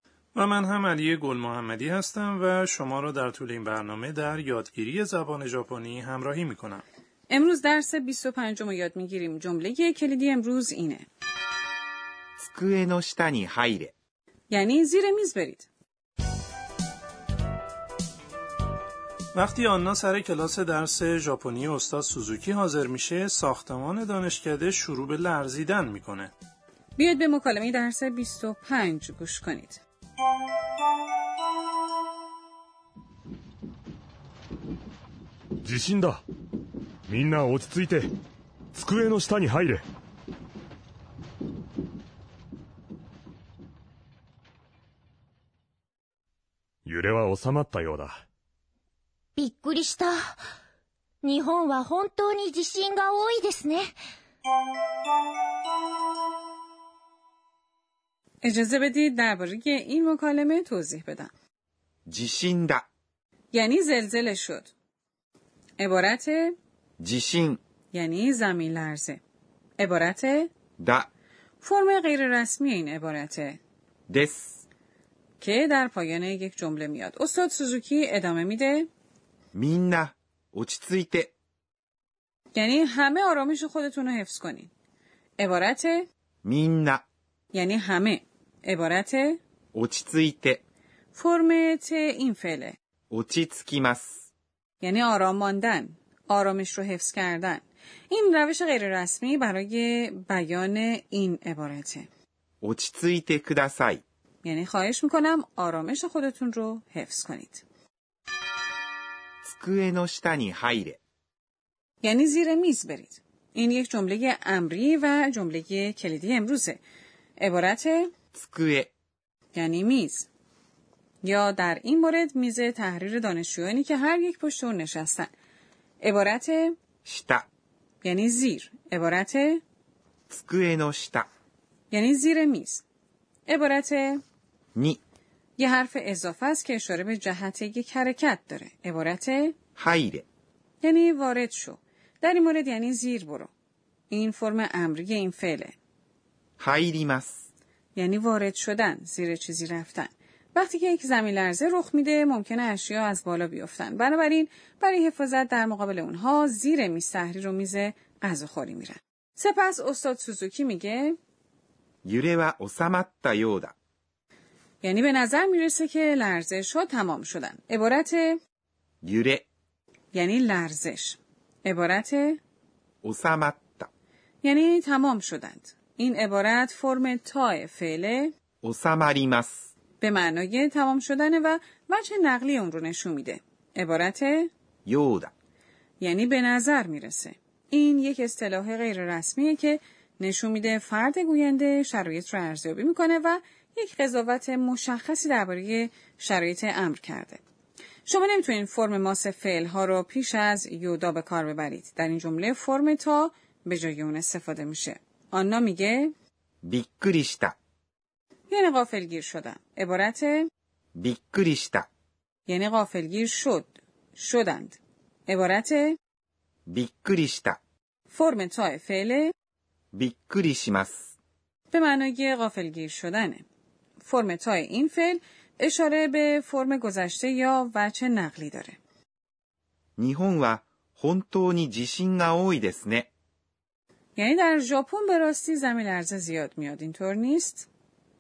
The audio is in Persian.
و من هم علی گل محمدی هستم و شما را در طول این برنامه در یادگیری زبان ژاپنی همراهی می کنم. امروز درس 25 رو یاد میگیریم جمله کلیدی امروز اینه 机の下に入れ。 یعنی زیر میز برید وقتی آنا سر کلاس درس ژاپنی استاد سوزوکی حاضر میشه، ساختمان دانشکده شروع به لرزیدن میکنه. بیاید به مکالمه درس 25 گوش کنید 地震だみんな落ち着いて机の下に入れ揺れは収まったようだびっくりした。日本は本当に地震が多いですね。 اجازه بدید درباره این مکالمه توضیح بدم 地震だ。 یعنی زلزله شد عبارت 地震 یعنی زمین لرزه عبارت だ。 فرم غیر رسمی این عبارته です。 که در پایان یک جمله میاد استاد سوزوکی ادامه میده みんな落ち着いて یعنی همه آرامش خودتون رو حفظ کنین عبارت みんな یعنی همه عبارت 落ち着いて فرم ت این فعله 落ち着きます。 یعنی آرام ماندن آرامش رو حفظ کردن این روش غیر رسمی برای بیان این عبارته 落ち着いてください。 یعنی خواهش میکنم آرامش خودتون رو حفظ کنید 机の下に入れ。 یعنی زیر میز برید این یک جمله امری و جمله کلیدی امروزه عبارت 机 یعنی میز یا در این مورد میز تحریر دانشجویانی که هر یک پشت اون نشستن عبارت 下。 یعنی زیر عبارت 机の下 یعنی زیر میز عبارت に یه حرف اضافه است که اشاره به جهت یک حرکت داره عبارت 入れ。 یعنی وارد شو در این مورد یعنی زیر برو این فرم امری این فعله 入ります。 یعنی وارد شدن زیر چیزی رفتن وقتی که یک زمین لرزه رخ میده ممکنه اشیا از بالا بیفتن بنابراین برای حفاظت در مقابل اونها زیر میز تحریر و میز غذاخوری میرن سپس استاد سوزوکی میگه 揺れは収まったようだ。 یعنی به نظر میرسه که لرزش ها تمام شدن عبارت 揺れ、 یعنی لرزش عبارت 収まった。 یعنی تمام شدند این عبارت فرم تا فعله 収まります。 به معنای تمام شدنه و وجه نقلی اون رو نشون میده عبارت ようだ。 یعنی به نظر میرسه. این یک اصطلاح غیر رسمیه که نشون میده فرد گوینده شرایط رو ارزیابی میکنه و یک قضاوت مشخصی درباره شرایط امر کرده. شما نمیتونید فرم ماس فعل ها رو پیش از یودا به کار ببرید. در این جمله فرم تا به جای اون استفاده میشه. آنا میگه びっくりした。 یعنی غافلگیر شدم. عبارت びっくりした。 یعنی غافلگیر شد. شدند. عبارت びっくりした。 فرم تا فعله びっくりします。 به معنای غافلگیر شدنه. فرم تا این فعل اشاره به فرم گذشته یا وچه نقلی داره. 日本は本当に地震が多いですね。 یعنی در ژاپن به راستی زمین لرزه زیاد میاد اینطور نیست؟